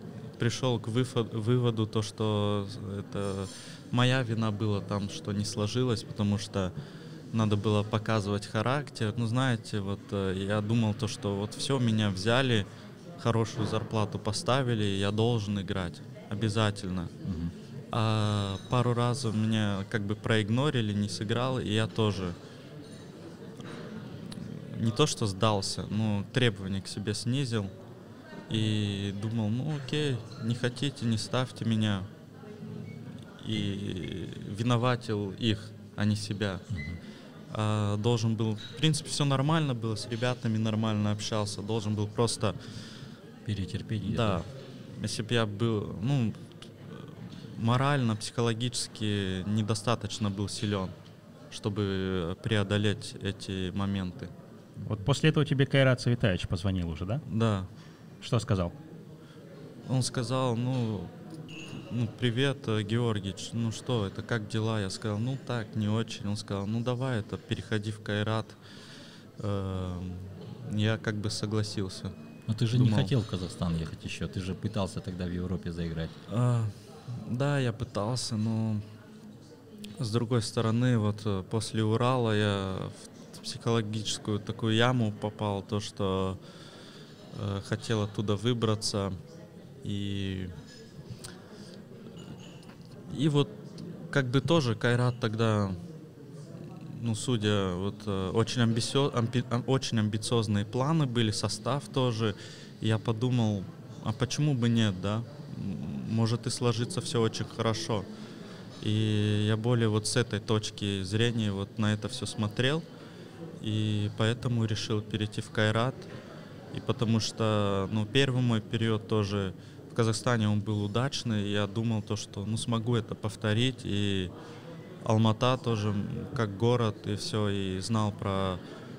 пришел к выводу, то, что это моя вина была там, что не сложилось, потому что надо было показывать характер. Ну, знаете, вот э, я думал то, что вот все, меня взяли, хорошую зарплату поставили, я должен играть обязательно. Мгм. А пару раз меня как бы проигнорили, не сыграл, и я тоже не то что сдался, но требования к себе снизил. И думал, ну окей, не хотите, не ставьте меня. И виноватил их, а не себя. А должен был, в принципе, все нормально было, с ребятами нормально общался. Должен был просто Перетерпеть. да. Если бы я был, ну, морально, психологически недостаточно был силен, чтобы преодолеть эти моменты. Вот после этого тебе Кайрат Цветаевич позвонил уже, да? Да. Что сказал? Он сказал, ну, ну, привет, э, Георгич, ну что, это как дела? Я сказал, ну так, не очень. Он сказал, ну давай это, переходи в Кайрат. Эм, Я как бы согласился. Но ты же не Думал. хотел в Казахстан ехать еще, ты же пытался тогда в Европе заиграть. А, да, я пытался, но с другой стороны, вот э, после Урала я в психологическую такую яму попал, то, что э, хотел оттуда выбраться. И, и вот как бы тоже Кайрат тогда, ну, судя, вот э, очень, амбицио- амби- ам- очень амбициозные планы были, состав тоже. Я подумал, а почему бы нет, да? Может и сложится все очень хорошо. И я более вот с этой точки зрения вот на это все смотрел. И поэтому решил перейти в Кайрат. И потому что, ну, первый мой период тоже в Казахстане он был удачный. Я думал то, что, ну, смогу это повторить. И Алмата тоже как город и все. И знал про